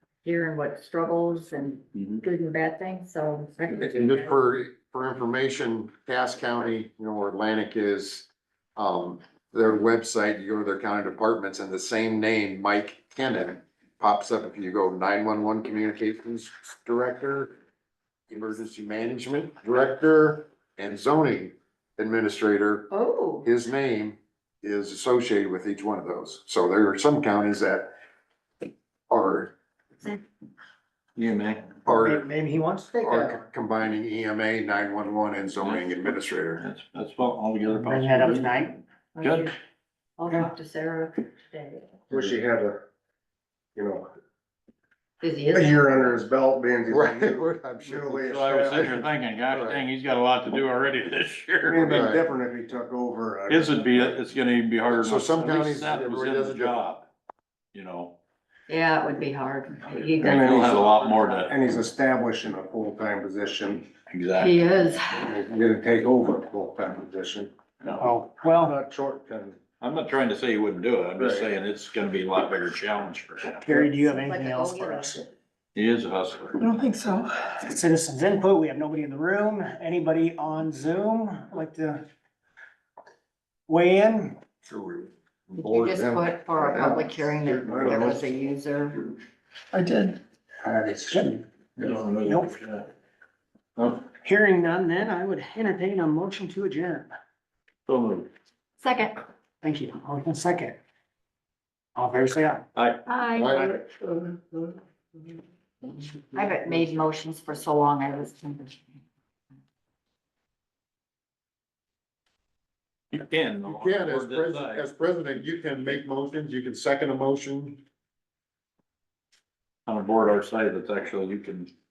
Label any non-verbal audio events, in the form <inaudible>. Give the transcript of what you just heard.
hearing what struggles and Mm-hmm. Mhm. good and bad things, so. And and just for, for information, Cass County, you know, where Atlantic is, um, their website, you go to their county departments and the same name, Mike Kennan, pops up if you go nine-one-one communications director, emergency management director, and zoning administrator. Oh, His name is associated with each one of those. So there are some counties that are, You, man. are maybe he wants to take are that, combining E EMA, nine-one-one, and zoning administrator. That's, that's all altogether one. bring that up possible. tonight. Good. I'll talk to Sarah today. wish you had a, you know, Busy, a isn't he? year under his belt, being. Right, I'm sure. So I was sitting here thinking, gosh dang, he's got a lot to do already <laughs> this It year. would have Right. been different if he took over. His would be, it's gonna even be harder. So some At least counties, That it was really in the doesn't differ. job, you know, Yeah, it would be hard. He and does- he'll have a lot more to, And he's establishing a full-time position, exactly. He is. he's gonna take over a full-time position, No. Oh, well, not short-term. I'm not trying to say he wouldn't do it, I'm just Right. saying it's gonna be a lot bigger challenge for him. Carrie, do you have Like anything a else for go-getter. us? He is a hustler. Citizens input, we have nobody in the room, anybody on Zoom like to weigh in? Did you just put for a public hearing that there was a user? I did. Uh, Nope. Hearing none, then I would entertain a motion to adjourn. So moved. Second. Thank you. Hold on a second. All fair say aye. Hi. I haven't made motions for so long, I was. You can. You can, as president, as president, you can make motions, you can second a motion. On a board our size, it's actually, you can